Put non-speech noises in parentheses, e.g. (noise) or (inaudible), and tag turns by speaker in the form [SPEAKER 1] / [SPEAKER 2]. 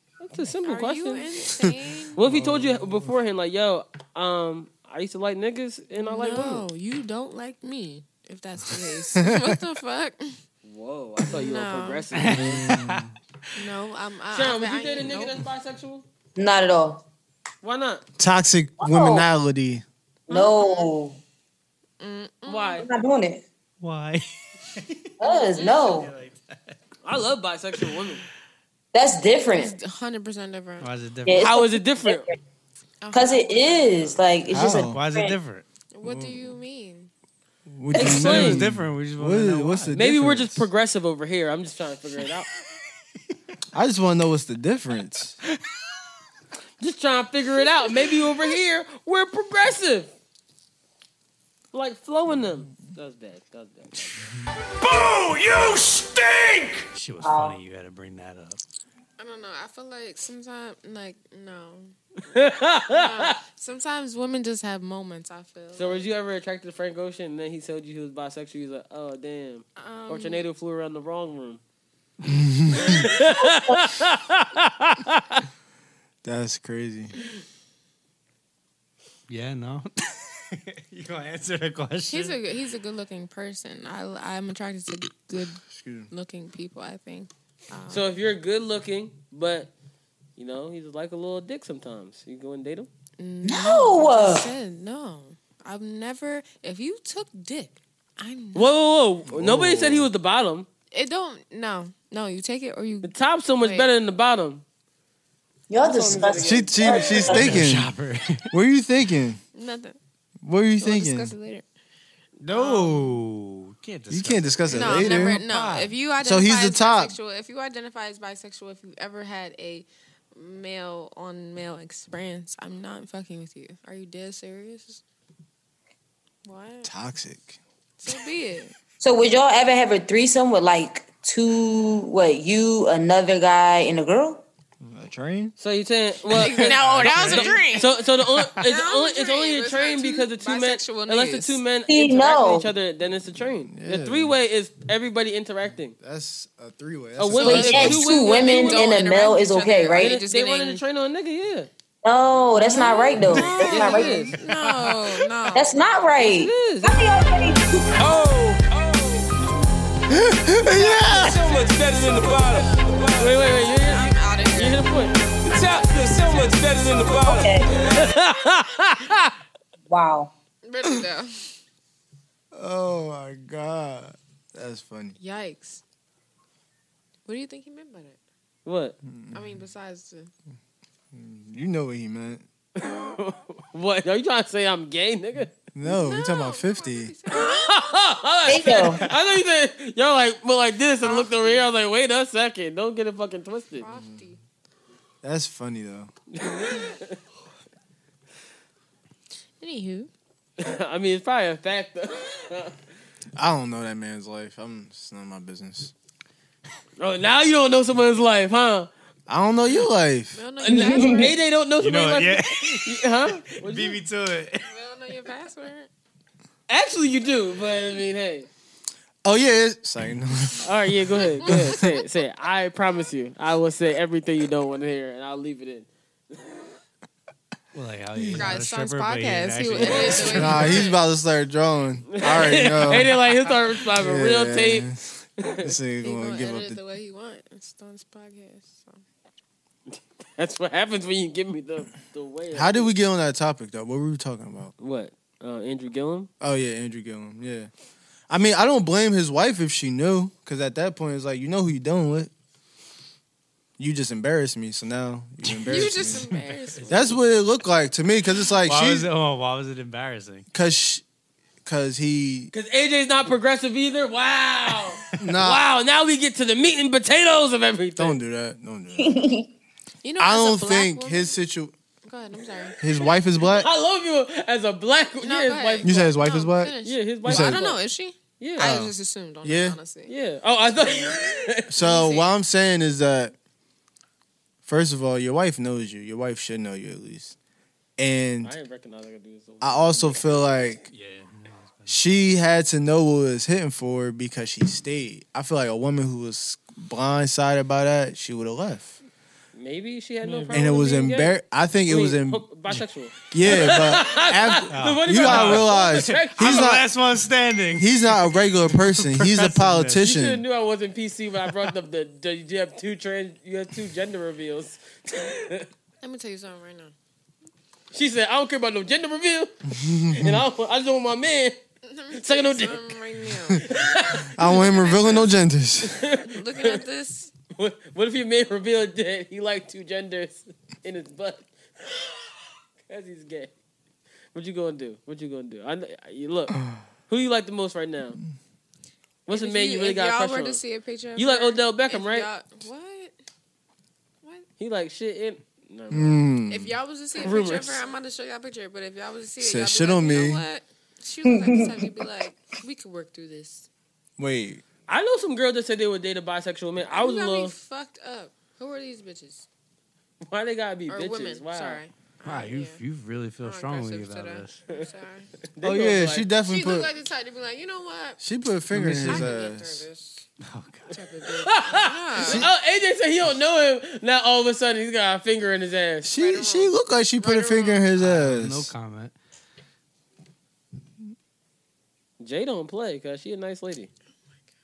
[SPEAKER 1] That's a simple
[SPEAKER 2] Are
[SPEAKER 1] question.
[SPEAKER 2] you insane?
[SPEAKER 1] What if he told you beforehand, like, yo, um, I used to like niggas and (laughs) I like
[SPEAKER 2] no,
[SPEAKER 1] women?
[SPEAKER 2] you don't like me. If that's the
[SPEAKER 1] (laughs)
[SPEAKER 2] case, what the fuck?
[SPEAKER 1] Whoa, I thought you
[SPEAKER 2] No.
[SPEAKER 1] were (laughs) progressive. Sharon,
[SPEAKER 2] No, I'm. I,
[SPEAKER 1] would
[SPEAKER 2] I,
[SPEAKER 1] you date a
[SPEAKER 2] ain't-
[SPEAKER 1] nigga
[SPEAKER 2] nope.
[SPEAKER 1] that's bisexual?
[SPEAKER 3] Not at all.
[SPEAKER 1] Why not?
[SPEAKER 4] Toxic womanality.
[SPEAKER 3] No.
[SPEAKER 2] mm,
[SPEAKER 1] Why?
[SPEAKER 3] I'm not doing it.
[SPEAKER 5] Why?
[SPEAKER 3] Cuz, no.
[SPEAKER 2] Mm-hmm.
[SPEAKER 1] I love bisexual women.
[SPEAKER 3] That's different.
[SPEAKER 2] It's mm. hundred percent different. Uh-huh.
[SPEAKER 5] Why is it different?
[SPEAKER 3] Yeah, it's
[SPEAKER 1] How is it different?
[SPEAKER 3] Because it is. Like, it's just a.
[SPEAKER 5] Why is it different?
[SPEAKER 2] What do
[SPEAKER 1] Mm.
[SPEAKER 2] you mean?
[SPEAKER 4] What you
[SPEAKER 5] You said it was
[SPEAKER 1] Explain.
[SPEAKER 5] different. We just
[SPEAKER 4] What
[SPEAKER 5] want to
[SPEAKER 4] is-
[SPEAKER 5] know
[SPEAKER 4] what's the
[SPEAKER 1] Maybe
[SPEAKER 4] difference?
[SPEAKER 1] we're just progressive over here. I'm just trying to figure it out.
[SPEAKER 4] I just want to know what's the difference.
[SPEAKER 1] just trying to figure it out. Maybe over here we're progressive, like flowing them. That was bad. That was bad.
[SPEAKER 6] Boo! You stink!
[SPEAKER 5] She was
[SPEAKER 3] Oh.
[SPEAKER 5] funny. You had to bring that up.
[SPEAKER 2] I don't know. I feel like sometimes, like no.
[SPEAKER 1] (laughs)
[SPEAKER 2] No. Sometimes women just have moments. I feel.
[SPEAKER 1] So was you ever attracted to Frank Ocean and then he told you he was bisexual? You was like, oh damn. or
[SPEAKER 2] Um,
[SPEAKER 1] tornado flew around the wrong room.
[SPEAKER 4] That's crazy.
[SPEAKER 5] Yeah, no. (laughs) you gonna answer the question?
[SPEAKER 2] He's a good- he's a good looking person. I I'm attracted to good looking people. I think. Um,
[SPEAKER 1] So if you're good looking, but you know he's like a little dick sometimes, you go and date him.
[SPEAKER 2] no,
[SPEAKER 4] Uh.
[SPEAKER 2] I just said no. I've never. If you took dick, I'm.
[SPEAKER 1] Whoa, whoa, whoa! Nobody said he was the bottom.
[SPEAKER 2] It don't. No, no. You take it or you.
[SPEAKER 1] The top's so much
[SPEAKER 2] Wait.
[SPEAKER 1] better than the bottom.
[SPEAKER 3] Y'all
[SPEAKER 4] She,
[SPEAKER 3] disgusting.
[SPEAKER 4] she she's thinking. What are you thinking?
[SPEAKER 2] Nothing.
[SPEAKER 4] What are you
[SPEAKER 2] We'll
[SPEAKER 4] thinking?
[SPEAKER 2] discuss it later.
[SPEAKER 5] no, can't
[SPEAKER 4] You can't discuss it
[SPEAKER 2] No, I've
[SPEAKER 4] later.
[SPEAKER 2] never. No, if you identify
[SPEAKER 4] So he's the
[SPEAKER 2] as
[SPEAKER 4] top.
[SPEAKER 2] bisexual, if you identify as bisexual, if you ever had a male on male experience, I'm not fucking with you. Are you dead serious? What?
[SPEAKER 4] Toxic.
[SPEAKER 2] So be (laughs) it.
[SPEAKER 3] So, would y'all ever have a threesome with like two, what, you, another guy, and a girl?
[SPEAKER 4] A train?
[SPEAKER 1] So you saying well?
[SPEAKER 2] No, Oh, that was a
[SPEAKER 1] the-
[SPEAKER 2] dream.
[SPEAKER 1] So so
[SPEAKER 2] (laughs)
[SPEAKER 1] the only it's
[SPEAKER 2] was
[SPEAKER 1] only
[SPEAKER 2] a
[SPEAKER 1] it's
[SPEAKER 2] dream.
[SPEAKER 1] only a
[SPEAKER 2] It's
[SPEAKER 1] train
[SPEAKER 2] not two
[SPEAKER 1] because the two men
[SPEAKER 2] bisexual
[SPEAKER 1] unless the
[SPEAKER 2] niggas.
[SPEAKER 1] two men
[SPEAKER 3] See,
[SPEAKER 1] interact
[SPEAKER 3] no.
[SPEAKER 1] with each other, then it's a train.
[SPEAKER 4] Yeah.
[SPEAKER 1] The three way is everybody interacting.
[SPEAKER 4] That's a three way.
[SPEAKER 1] A woman-
[SPEAKER 3] Wait,
[SPEAKER 1] if
[SPEAKER 3] yeah,
[SPEAKER 1] two women
[SPEAKER 3] two women
[SPEAKER 2] don't
[SPEAKER 3] and a male
[SPEAKER 2] interact
[SPEAKER 3] is
[SPEAKER 2] with each
[SPEAKER 3] okay,
[SPEAKER 2] other,
[SPEAKER 1] They,
[SPEAKER 2] They
[SPEAKER 3] right?
[SPEAKER 2] just
[SPEAKER 1] they running
[SPEAKER 2] getting-
[SPEAKER 1] a train on a nigga, yeah.
[SPEAKER 3] No, that's not right though. That's
[SPEAKER 1] Yes,
[SPEAKER 3] not right.
[SPEAKER 1] it is.
[SPEAKER 2] No, no.
[SPEAKER 3] That's not right.
[SPEAKER 1] It is.
[SPEAKER 4] yeah.
[SPEAKER 6] So much better than the bottom.
[SPEAKER 1] Wait, wait, wait. You hear,
[SPEAKER 2] I'm out of
[SPEAKER 1] you
[SPEAKER 2] here.
[SPEAKER 1] hear the point?
[SPEAKER 6] The top feels so much better than the bottom.
[SPEAKER 3] Okay. wow.
[SPEAKER 2] Really though.
[SPEAKER 4] Oh my god, that's funny.
[SPEAKER 2] Yikes. What do you think he meant by that?
[SPEAKER 1] (laughs)
[SPEAKER 6] (laughs)
[SPEAKER 1] What?
[SPEAKER 2] I mean, besides the.
[SPEAKER 4] You know what he meant.
[SPEAKER 1] what? Are you trying to say I'm gay, nigga? (laughs)
[SPEAKER 4] No, we
[SPEAKER 2] Oh,
[SPEAKER 4] talking about fifty.
[SPEAKER 1] I know you said y'all like well like this and looked over here. I was like, wait a second, don't get it fucking twisted. (laughs)
[SPEAKER 4] That's funny though.
[SPEAKER 2] Anywho,
[SPEAKER 1] I mean, it's probably a fact. though. (laughs)
[SPEAKER 4] I don't know that man's life. I'm it's none of my business.
[SPEAKER 1] oh, now you don't know someone's life, huh?
[SPEAKER 4] I don't know your life.
[SPEAKER 1] (laughs) Hey, they don't know
[SPEAKER 4] You know
[SPEAKER 1] somebody's
[SPEAKER 4] it,
[SPEAKER 5] (laughs)
[SPEAKER 1] life.
[SPEAKER 4] (laughs)
[SPEAKER 1] huh? Beat
[SPEAKER 5] me to it.
[SPEAKER 2] we don't know your password.
[SPEAKER 1] Actually, you do, but I mean, hey.
[SPEAKER 4] Oh yeah, it's saying.
[SPEAKER 1] All right, yeah, go ahead, go ahead, say it, say it. I promise you, I will say everything you don't want to hear, and I'll leave it in.
[SPEAKER 5] Well, like, how
[SPEAKER 2] Forgot his son's
[SPEAKER 5] but he didn't
[SPEAKER 2] podcast. He
[SPEAKER 5] actually-
[SPEAKER 2] was-
[SPEAKER 4] (laughs) nah, he's about to start drawing.
[SPEAKER 1] (laughs)
[SPEAKER 4] I already know.
[SPEAKER 1] Hey, they like he'll start responding real tape.
[SPEAKER 4] This
[SPEAKER 1] (laughs)
[SPEAKER 4] nigga
[SPEAKER 2] He
[SPEAKER 4] gonna
[SPEAKER 2] gonna
[SPEAKER 4] give up
[SPEAKER 2] edit it
[SPEAKER 4] the.
[SPEAKER 2] the way he want. It's on his podcast. So.
[SPEAKER 1] That's what happens when you give me the the way.
[SPEAKER 4] How did we get on that topic though? What were we talking about?
[SPEAKER 1] What? Uh, Andrew Gillum.
[SPEAKER 4] Oh yeah, Andrew Gillum. Yeah, I mean, I don't blame his wife if she knew, because at that point it's like you know who you dealing with. You just embarrassed me, so now you embarrassed
[SPEAKER 2] (laughs) You
[SPEAKER 4] me.
[SPEAKER 5] (laughs)
[SPEAKER 2] just embarrassed. me.
[SPEAKER 4] That's what it looked like to me, because it's like
[SPEAKER 5] (laughs) why was
[SPEAKER 4] she,
[SPEAKER 5] it? Oh, why was it embarrassing?
[SPEAKER 4] because, because
[SPEAKER 2] (laughs)
[SPEAKER 4] he.
[SPEAKER 1] Because AJ's not progressive either. (laughs) Wow.
[SPEAKER 4] Nah.
[SPEAKER 1] Wow. Now we get to the meat and potatoes of everything.
[SPEAKER 4] Don't do that. Don't
[SPEAKER 2] (laughs)
[SPEAKER 4] do that.
[SPEAKER 2] You know,
[SPEAKER 4] I
[SPEAKER 2] as a
[SPEAKER 4] don't
[SPEAKER 2] black
[SPEAKER 4] think
[SPEAKER 2] woman-
[SPEAKER 4] his situ.
[SPEAKER 2] Go ahead. I'm sorry.
[SPEAKER 4] His wife is black.
[SPEAKER 1] I love you as a black.
[SPEAKER 2] No,
[SPEAKER 1] yeah,
[SPEAKER 2] go
[SPEAKER 1] his
[SPEAKER 2] ahead.
[SPEAKER 1] wife.
[SPEAKER 4] You said his wife
[SPEAKER 2] No,
[SPEAKER 4] is black.
[SPEAKER 2] finish.
[SPEAKER 1] Yeah, his
[SPEAKER 4] You
[SPEAKER 1] wife.
[SPEAKER 4] said-
[SPEAKER 2] I don't know. Is she?
[SPEAKER 1] Yeah.
[SPEAKER 2] I just assumed. On
[SPEAKER 4] Oh. Yeah.
[SPEAKER 2] yeah. Honestly.
[SPEAKER 1] Yeah. Oh, I thought. (laughs)
[SPEAKER 4] So what I'm saying is that first of all, your wife knows you. Your wife should know you at least. And
[SPEAKER 1] I didn't recognize I could do this.
[SPEAKER 4] I also feel like she had to know what was hitting for her because she stayed. I feel like a woman who was blindsided by that, she would have left.
[SPEAKER 1] Maybe she had no problem.
[SPEAKER 4] And it
[SPEAKER 1] with
[SPEAKER 4] was
[SPEAKER 1] being gay.
[SPEAKER 4] embar. I think it
[SPEAKER 1] mean,
[SPEAKER 4] was em-
[SPEAKER 1] ho-
[SPEAKER 4] (laughs)
[SPEAKER 1] bisexual.
[SPEAKER 4] yeah, but after,
[SPEAKER 1] The funny
[SPEAKER 4] you
[SPEAKER 1] part
[SPEAKER 4] gotta
[SPEAKER 1] about-
[SPEAKER 4] realize
[SPEAKER 1] I'm
[SPEAKER 4] he's
[SPEAKER 5] the
[SPEAKER 4] not
[SPEAKER 5] last one standing.
[SPEAKER 4] he's not a regular person. He's
[SPEAKER 1] You should
[SPEAKER 4] a
[SPEAKER 5] Progressiveness.
[SPEAKER 1] have
[SPEAKER 4] politician.
[SPEAKER 1] knew I wasn't PC when I brought up the, the you have two trans you have two gender reveals.
[SPEAKER 2] Let me tell you
[SPEAKER 4] (laughs)
[SPEAKER 2] something right now.
[SPEAKER 1] she said, I don't care about no gender reveal. (laughs) and I, don't- I just want my
[SPEAKER 4] (laughs)
[SPEAKER 1] man.
[SPEAKER 2] Let me
[SPEAKER 1] Sucking
[SPEAKER 2] tell
[SPEAKER 1] no
[SPEAKER 2] you
[SPEAKER 1] dick.
[SPEAKER 2] something right now.
[SPEAKER 4] I don't want him revealing no genders.
[SPEAKER 2] Looking at this,
[SPEAKER 1] What, what if your man revealed that he liked two genders in his butt? Cause he's gay. What you gonna do? What you gonna do? I kn- you look. Who you like the most right now? What's the
[SPEAKER 2] if
[SPEAKER 1] man you really
[SPEAKER 2] if
[SPEAKER 1] got a
[SPEAKER 2] y'all
[SPEAKER 1] crush
[SPEAKER 2] were
[SPEAKER 1] on?
[SPEAKER 2] to see a picture. of
[SPEAKER 1] You like
[SPEAKER 2] her,
[SPEAKER 1] Odell Beckham,
[SPEAKER 2] if
[SPEAKER 1] right?
[SPEAKER 2] y'all- What?
[SPEAKER 1] He like shit in. No,
[SPEAKER 4] Mm.
[SPEAKER 2] If y'all was to see a picture of
[SPEAKER 1] Rumors.
[SPEAKER 2] her, I'm about to show y'all a picture. But if y'all was to see it,
[SPEAKER 4] Said
[SPEAKER 2] y'all be
[SPEAKER 4] shit on
[SPEAKER 2] like, you
[SPEAKER 4] me."
[SPEAKER 2] Know what? She was like, this time you'd be like, (laughs) we could work through this.
[SPEAKER 4] Wait,
[SPEAKER 1] I know some girls that said they would date a bisexual man. I was
[SPEAKER 2] you
[SPEAKER 1] a
[SPEAKER 2] got me
[SPEAKER 1] little.
[SPEAKER 2] fucked up. Who are these bitches
[SPEAKER 1] Why they gotta be
[SPEAKER 2] or
[SPEAKER 1] bitches?
[SPEAKER 2] women?
[SPEAKER 1] wow.
[SPEAKER 2] Sorry, Oh,
[SPEAKER 5] Wow, you you really feel strongly
[SPEAKER 2] aggressive
[SPEAKER 5] about
[SPEAKER 2] today.
[SPEAKER 5] this.
[SPEAKER 4] (laughs)
[SPEAKER 2] I'm (laughs) sorry.
[SPEAKER 1] They
[SPEAKER 4] Oh
[SPEAKER 1] gonna
[SPEAKER 4] yeah,
[SPEAKER 1] be
[SPEAKER 4] she
[SPEAKER 1] like,
[SPEAKER 4] definitely
[SPEAKER 2] she
[SPEAKER 4] put
[SPEAKER 2] looked like the type to be like, you know
[SPEAKER 4] (laughs)
[SPEAKER 2] what?
[SPEAKER 4] she put a finger in
[SPEAKER 5] see.
[SPEAKER 4] his
[SPEAKER 2] I can get
[SPEAKER 4] ass. (laughs)
[SPEAKER 2] through this.
[SPEAKER 5] Oh god.
[SPEAKER 2] Type of bitch. Nah.
[SPEAKER 1] (laughs) Oh, AJ said he don't know him. Now all of a sudden he's got a finger in his ass.
[SPEAKER 4] She she looked like she put a
[SPEAKER 2] Right or
[SPEAKER 4] finger in his
[SPEAKER 5] No
[SPEAKER 4] ass.
[SPEAKER 5] comment.
[SPEAKER 1] Jay don't play because she a nice lady.